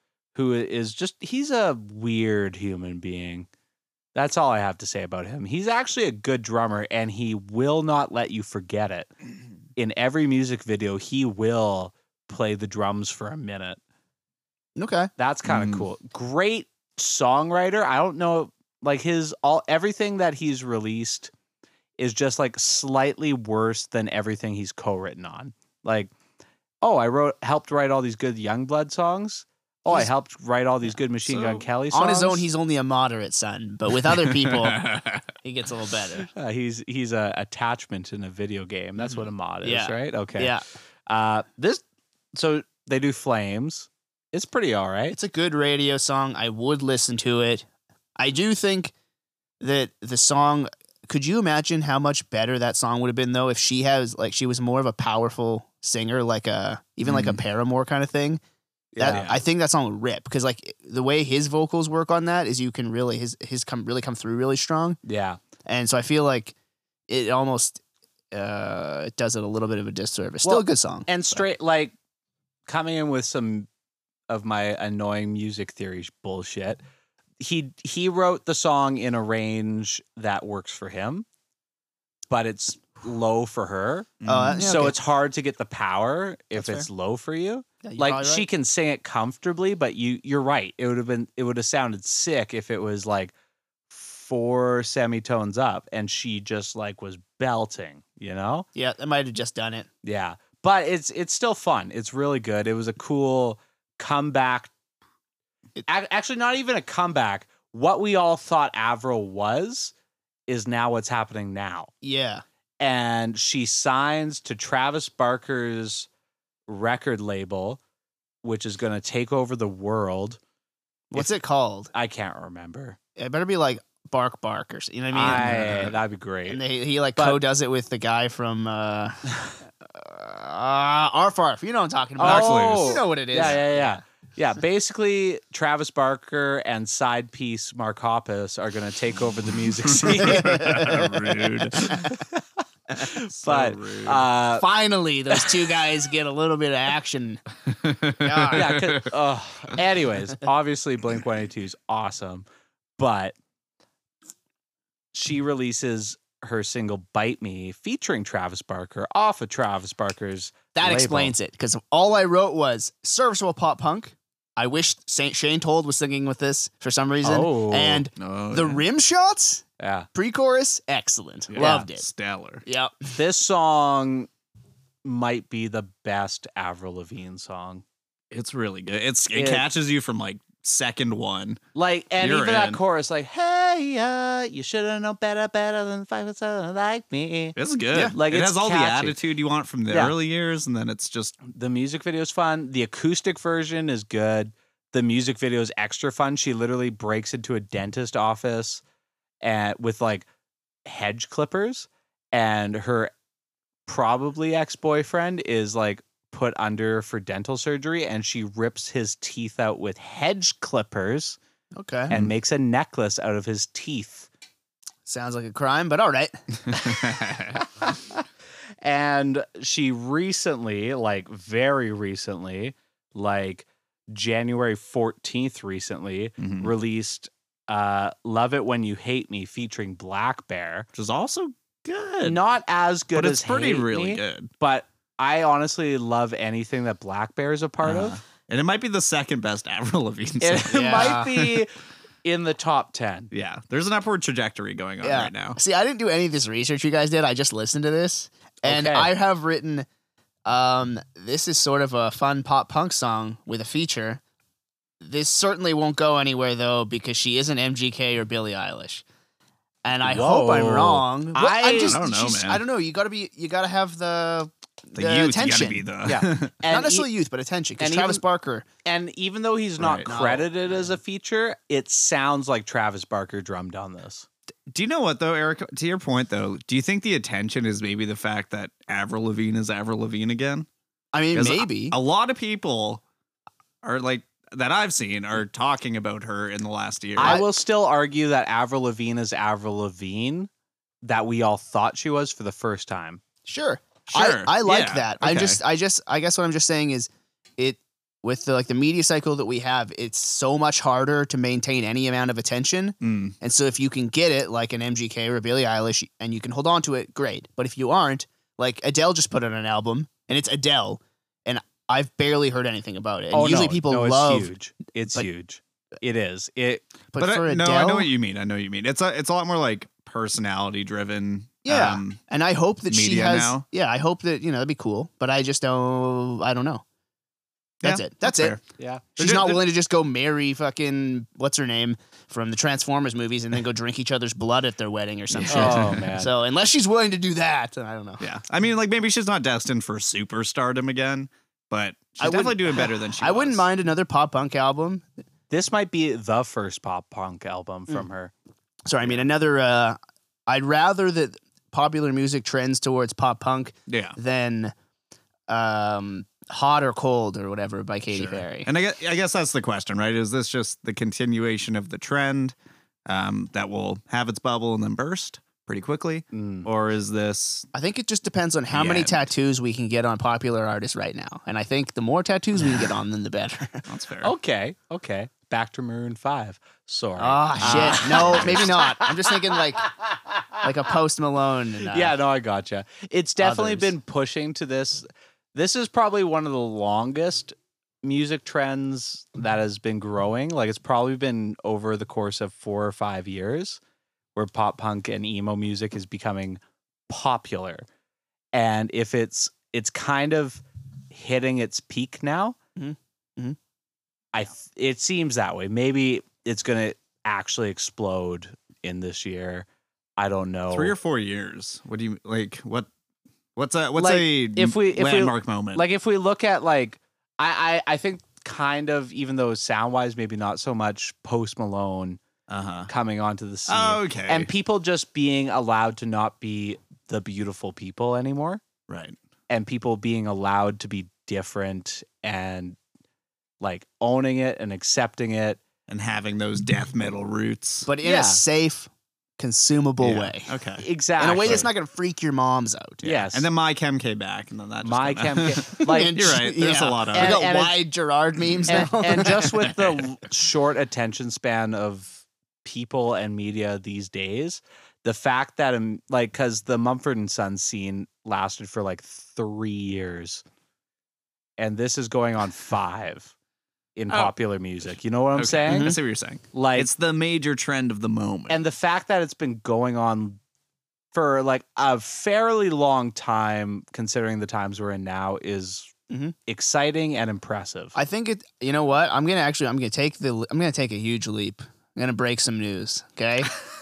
who is just, he's a weird human being. That's all I have to say about him. He's actually a good drummer and he will not let you forget it. In every music video, he will play the drums for a minute. Okay. That's kind of Mm. cool. Great songwriter. I don't know like his all everything that he's released is just like slightly worse than everything he's co-written on. Like, oh, I wrote helped write all these good Youngblood songs. Oh, I He's- helped write all these good Machine Gun So, Kelly songs. On his own, he's only a moderate son, but with other people, he gets a little better. Uh, he's he's a attachment in a video game. That's what a mod is, Mm-hmm. Yeah. right? Okay. Yeah, Uh, this so they do flames. It's pretty all right. it's a good radio song. I would listen to it. I do think that the song. Could you imagine how much better that song would have been though if she has like she was more of a powerful singer, like a even like a Paramore kind of thing. That Yeah. I think that song would rip because like the way his vocals work on that is you can really his his come really come through really strong. Yeah. and so I feel like it almost uh, it does it a little bit of a disservice. Still Well, a good song. and straight like coming in with some of my annoying music theory bullshit he he wrote the song in a range that works for him but it's low for her Uh, Yeah, so okay. it's hard to get the power if That's it's low for you Yeah, you're like probably she right. can sing it comfortably but you you're right it would have been it would have sounded sick if it was like four semitones up and she just like was belting you know yeah, I might have just done it. yeah, but it's it's still fun. It's really good. It was a cool comeback. It- Ac- Actually, not even a comeback. What we all thought Avril was is now what's happening now. Yeah, And she signs to Travis Barker's record label, which is going to take over the world. what's it called? I can't remember. It better be like Bark Bark or something. You know what I mean? uh, I, that'd be great. and they, he like But- co-does it with the guy from uh, uh, Arfarf. You know what I'm talking about? Oh. you know what it is. Yeah, yeah, yeah. Yeah, basically, Travis Barker and side piece Mark Hoppus are going to take over the music scene. rude. but uh, Finally, those two guys get a little bit of action. God. yeah, 'cause- ugh. anyways, obviously, Blink 182 is awesome, but she releases her single Bite Me featuring Travis Barker off of Travis Barker's. That label. explains it because all I wrote was serviceable pop punk. I wish Saint Shane Told was singing with this for some reason. Oh. And No, the yeah. rim shots, Yeah. pre chorus, excellent. Yeah. Loved it. Stellar. Yep. This song might be the best Avril Lavigne song. It's really good. It's it, It- catches you from like second one. Like and You're even that in. chorus, like, hey, uh, you should have known better, better than five percent like me. It's good. Yeah, like, it it's has all the catchy. attitude you want from the Yeah. early years, and then it's just The music video is fun. The acoustic version is good. The music video is extra fun. She literally breaks into a dentist office and with like hedge clippers, and her probably ex boyfriend is like put under for dental surgery, and she rips his teeth out with hedge clippers Okay. and makes a necklace out of his teeth. Sounds like a crime, but all right. and she recently, like very recently, like January 14th recently, Mhm. released uh Love It When You Hate Me featuring Black Bear. which is also good. Not as good but as it's pretty Hate really Me, good. but I honestly love anything that Black Bear is a part Uh, of. and it might be the second best Avril Lavigne. It song. Yeah. might be in the top 10. yeah, there's an upward trajectory going on Yeah. right now. See, I didn't do any of this research you guys did. I just listened to this, and Okay. I have written. Um, this is sort of a fun pop punk song with a feature. This certainly won't go anywhere though because she isn't MGK or Billie Eilish, and I hope I'm Whoa. wrong. Well, I- I'm just, I don't know, she's- man. I don't know. You gotta be. You gotta have the The, youth attention. you gotta be the Yeah. Not And e- necessarily youth, but attention. Because and Travis even- Barker, And even though he's not Right. No. credited as a feature, it sounds like Travis Barker drummed on this. Do you know what though, Eric? To your point though, do you think the attention is maybe the fact that Avril Lavigne is Avril Lavigne again? I mean, 'Cause a- maybe. A lot of people are like that I've seen are talking about her in the last year. I will still argue that Avril Lavigne is Avril Lavigne that we all thought she was for the first time. Sure. Sure. I, I like Yeah. that. I'm Okay. just I just I guess what I'm just saying is it with the like the media cycle that we have, it's so much harder to maintain any amount of attention. Mm, And so if you can get it like an MGK or a Billie Eilish and you can hold on to it, great. But if you aren't, like Adele just put out an album and it's Adele and I've barely heard anything about it. And Oh, usually Oh, no, people no, love it's huge. It's but- huge. It is. It but, I- for no, Adele I know what you mean. I know what you mean. It's a it's a lot more like um, personality driven. Yeah. and I hope that she media has now. Yeah, I hope that, you know, that'd be cool. But I just don't I don't know. That's Yeah, it. That's, it. fair. yeah. She's They're- not they're- willing to just go marry fucking what's her name from the Transformers movies and then go drink each other's blood at their wedding or some Oh shit. man. So unless she's willing to do that, then I don't know. Yeah. I mean, like maybe she's not destined for superstardom again, but she's I wouldn't- definitely doing better than she. I wouldn't was. mind another pop punk album. this might be the first pop punk album Mm. from her. Sorry, I mean another. Uh, I'd rather that popular music trends towards pop punk Yeah. than um, hot or cold or whatever by Katy Sure. Perry. And I guess, I guess that's the question, right? Is this just the continuation of the trend um, that will have its bubble and then burst pretty quickly? Mm. Or is this I think it just depends on how The many end. tattoos we can get on popular artists right now. And I think the more tattoos we can get on them, the better. that's fair? Oh. Okay. Okay. Back to Maroon Five. Sorry. Ah, Uh, shit. No, maybe not. I'm just thinking like like a Post Malone. And, uh, yeah, no, I gotcha. It's definitely others. been pushing to this. This is probably one of the longest music trends that has been growing. Like it's probably been over the course of four or five years where pop punk and emo music is becoming popular. And if it's it's kind of hitting its peak now, Mhm. Mm-hmm. Mhm. I th- it seems that way. Maybe it's gonna actually explode in this year. I don't know. Three or four years. What do you like? What? What's a what's Like, a if we- if we- landmark moment? like if we look at like I I, I think kind of even though sound wise maybe not so much Post Malone uh coming onto the scene huh. Okay. and people just being allowed to not be the beautiful people anymore right. and people being allowed to be different and like owning it and accepting it. And having those death metal roots. But in Yeah. a safe, consumable Yeah, way. Okay. Exactly. In a way that's not going to freak your moms out. Yeah. Yes. And then my chem came back, and then that just my kinda- cam like And You're right. There's a lot of- We And- got and it- wide Gerard memes and, now. and just with the l- short attention span of people and media these days, the fact that um, like because the Mumford and Sons scene lasted for like three years, and this is going on five in Oh. popular music. You know what I'm Okay. saying? I see what you're saying. Like, it's the major trend of the moment. and the fact that it's been going on for like a fairly long time, considering the times we're in now, is Mhm. exciting and impressive. I think it. You know what? I'm gonna actually. I'm gonna take the. I'm gonna take a huge leap. I'm gonna break some news. Okay.